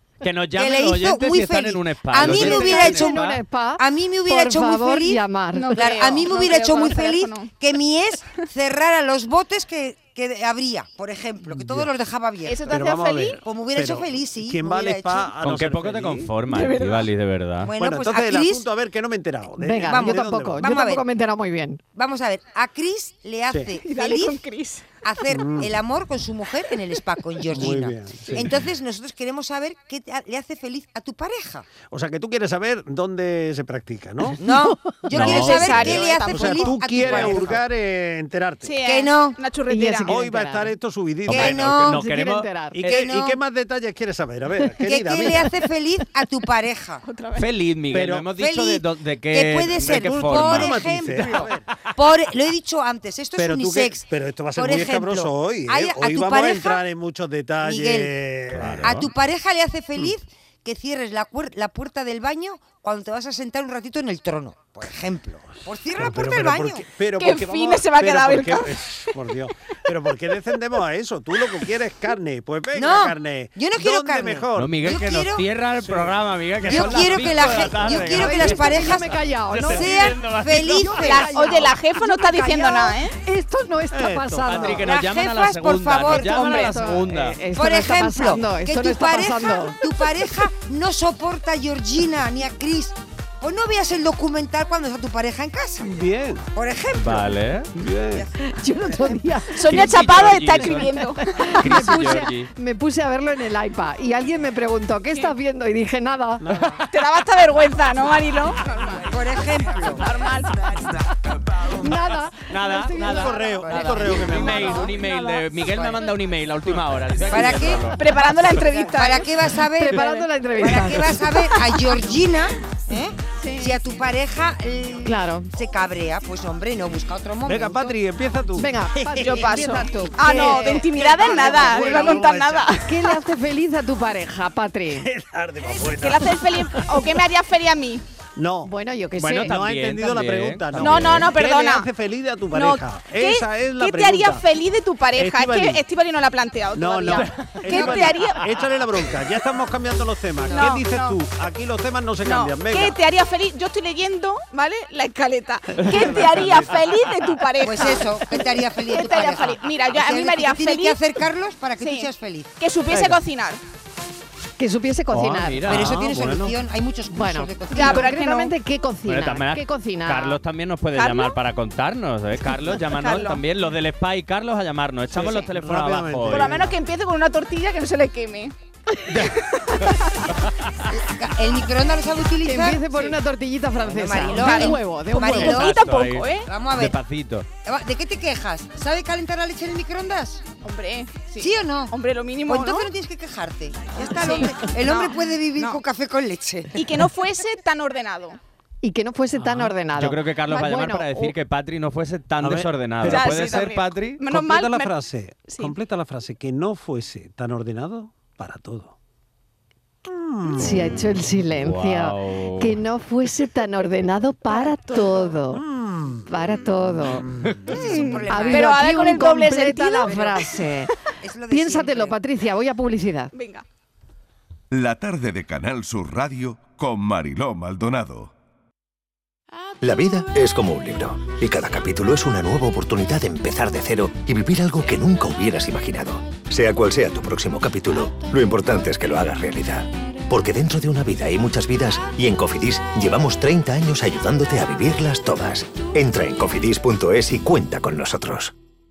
Que nos que llamen le los hizo oyentes muy si están feliz. en un spa. A Los mí me oyentes hubiera que están hecho en un spa. A mí me hubiera Por hecho favor, muy feliz. llamar. No Claro, creo, a mí me no hubiera creo hecho con muy el feliz teléfono. que mi ex cerrara los botes que, que habría, por ejemplo, que todos los dejaba ¿Eso abiertos. te hacía feliz? Pues me hubiera hecho pero feliz, sí, ¿Quién me va al hubiera spa hecho. a no ¿Con qué ser poco te feliz? conformas, Estivali, de verdad? Bueno, Ah. Bueno, pues a entonces el Cris, asunto, a ver, que no me he enterado. ¿eh? De- Venga, Vamos, ¿de yo dónde tampoco. va? Yo Vamos a ver. tampoco me he enterado muy bien. vamos a ver, a Cris le hace Y dale con feliz Cris. hacer el amor con su mujer en el spa con Georgina. Mm. bien, sí. Entonces nosotros queremos saber qué te ha- le hace feliz a tu pareja. O sea, que tú quieres saber dónde se practica, ¿no? No, yo No. quiero saber qué Necesario, le hace O sea, feliz tú a tu quieres pareja. hurgar eh, enterarte. Sí, Que eh, no. Una churretera. Y ese- Hoy va a estar esto subidito. Que Hombre, no, no se quiere queremos... enterar. ¿Y, Que qué, y no. qué más detalles quieres saber? A ver, ¿Qué, querida. qué le mira. hace feliz a tu pareja? Feliz, Miguel. Pero no hemos dicho feliz, de, do- de qué, que de puede ser, qué por forma. Matices, a ejemplo, ver. por- lo he dicho antes, esto Pero, es tú qué- unisex. pero esto va a ser Por muy ejemplo, escabroso hoy. ¿eh? hay- a Hoy tu vamos a pareja- entrar en Mm. muchos detalles. Miguel, A tu pareja le hace feliz que cierres la, cuer- la puerta del baño cuando te vas a sentar un ratito en el trono, por ejemplo. Por cierra la puerta del ¿por baño. qué- Pues, pero Qué por qué fina vamos se va a pero quedar por qué- Beltrán. Por Dios. Pero ¿por qué descendemos a eso? Tú lo que quieres es carne. Pues venga, No, carne. yo no quiero ¿Dónde carne. mejor? No, Miguel, Yo que quiero- nos cierra el programa, Miguel. Que Yo son las quiero que cinco la de gente, yo tarde, quiero que cabrón. las Esto que yo parejas me he callado, ¿no? sean felices. La- oye, la jefa no está diciendo nada, ¿eh? Esto no está Esto, pasando. Patri, que Las nos llaman a la jefas, por segunda. favor, nos llaman a la esto- segunda. eh, esto Por no está ejemplo, pasando, que esto tu, no está pareja, pasando. tu pareja no soporta a Georgina ni a Chris. Pues no veas el documental cuando está tu pareja en casa, Bien. por ejemplo. Vale. Yo el otro día Sonia Cris y Chapado Georgie está son- escribiendo. Cris y puse a- Georgie. me puse a verlo en el iPad y alguien me preguntó, ¿qué estás viendo? Y dije, nada. Te daba hasta vergüenza, ¿no, Marilo? Por ejemplo. Nada. Nada, nada. Un correo, un correo que me un email, manda. un email. de- Miguel me manda un email a última hora. ¿Para qué? Preparando la entrevista. ¿Para ¿eh? qué vas a ver? Preparando la entrevista. ¿Para qué vas a ver a Georgina eh? si a tu pareja eh, Claro. se cabrea? Pues hombre, no, busca otro momento. Venga, Patri, empieza tú. Venga, Patri, Yo paso. empieza tú. Ah, ¿Qué- no, de qué intimidades tal? nada. No Bueno, iba a contar vamos a nada. ¿Qué le hace feliz a tu pareja, Patri? Tarde, pues, más ¿Qué buena. le hace feliz o qué me haría feliz a mí? No. Bueno, yo qué Bueno, sé. no ha también, entendido la también, pregunta. No, no, no, ¿Qué le perdona. hace feliz a tu No, pareja? ¿qué, Esa es la qué te pregunta. haría feliz de tu pareja? Es Estíbaliz. que Estivali no la ha planteado No, no. todavía. ¿Qué Estíbaliz, te haría? Échale la bronca. Ya estamos cambiando los temas. No, ¿Qué dices no. tú? Aquí los temas no se No, cambian. Venga. ¿qué te haría feliz? Yo estoy leyendo, ¿vale? La escaleta. ¿Qué te haría feliz de tu pareja? Pues eso, ¿qué te haría feliz? ¿Qué tu te haría pareja? feliz? Mira, yo- O sea, a mí me haría ¿qué tiene feliz- que hacer Carlos para que Sí. tú seas feliz? Que supiese Venga. cocinar. Que supiese cocinar. mira. Pero eso Ah, tiene bueno. solución. Hay muchos cursos Bueno, de cocina. ya, pero pero es que no. realmente ¿qué Bueno, de todas cocina? maneras, ¿Qué cocina? Carlos también nos puede ¿Carlos? llamar para contarnos, ¿eh? Carlos, llámanos Carlos. también. Los del spa y Carlos a llamarnos. Echamos Sí, los sí. teléfonos Rápidamente. abajo. ¿eh? Por hoy. lo menos que empiece con una tortilla que no se le queme. El microondas lo sabe que utilizar. empiece por Sí. una tortillita francesa. Mariló, de el- un huevo, de un Mariló, huevo. Poquito a Paso ahí. poco, ¿eh? Vamos a ver. Despacito. Eva, Ah, ¿De qué te quejas? ¿Sabe calentar la leche en el microondas? Hombre, sí. ¿Sí o no? Hombre, lo mínimo, Pues entonces ¿no? no, tienes que quejarte. Ya está, el Sí. hombre, el No, hombre puede vivir no. con café con leche. Y que no fuese tan ordenado. Y que no fuese tan ordenado. Yo creo que Carlos va a llamar Bueno, para decir u- que Patri no fuese tan A ver, desordenado. pero- Ya, ¿Puede sí, ser, también. Patri? Menos completa mal, la me- frase. Sí. Completa la frase. Que no fuese tan ordenado para todo. Se uh, ha hecho el silencio. Guau. Que no fuese tan ordenado para todo. Para todo. Ese es un problema. Ha habido Pero a ver aquí con un el doble completa sentido. la frase. Es lo de Piénsatelo, siempre. Patricia. Voy a publicidad. Venga. La tarde de Canal Sur Radio con Mariló Maldonado. La vida es como un libro y cada capítulo es una nueva oportunidad de empezar de cero y vivir algo que nunca hubieras imaginado. Sea cual sea tu próximo capítulo, lo importante es que lo hagas realidad. Porque dentro de una vida hay muchas vidas y en Cofidis llevamos 30 años ayudándote a vivirlas todas. Entra en cofidis.es y cuenta con nosotros.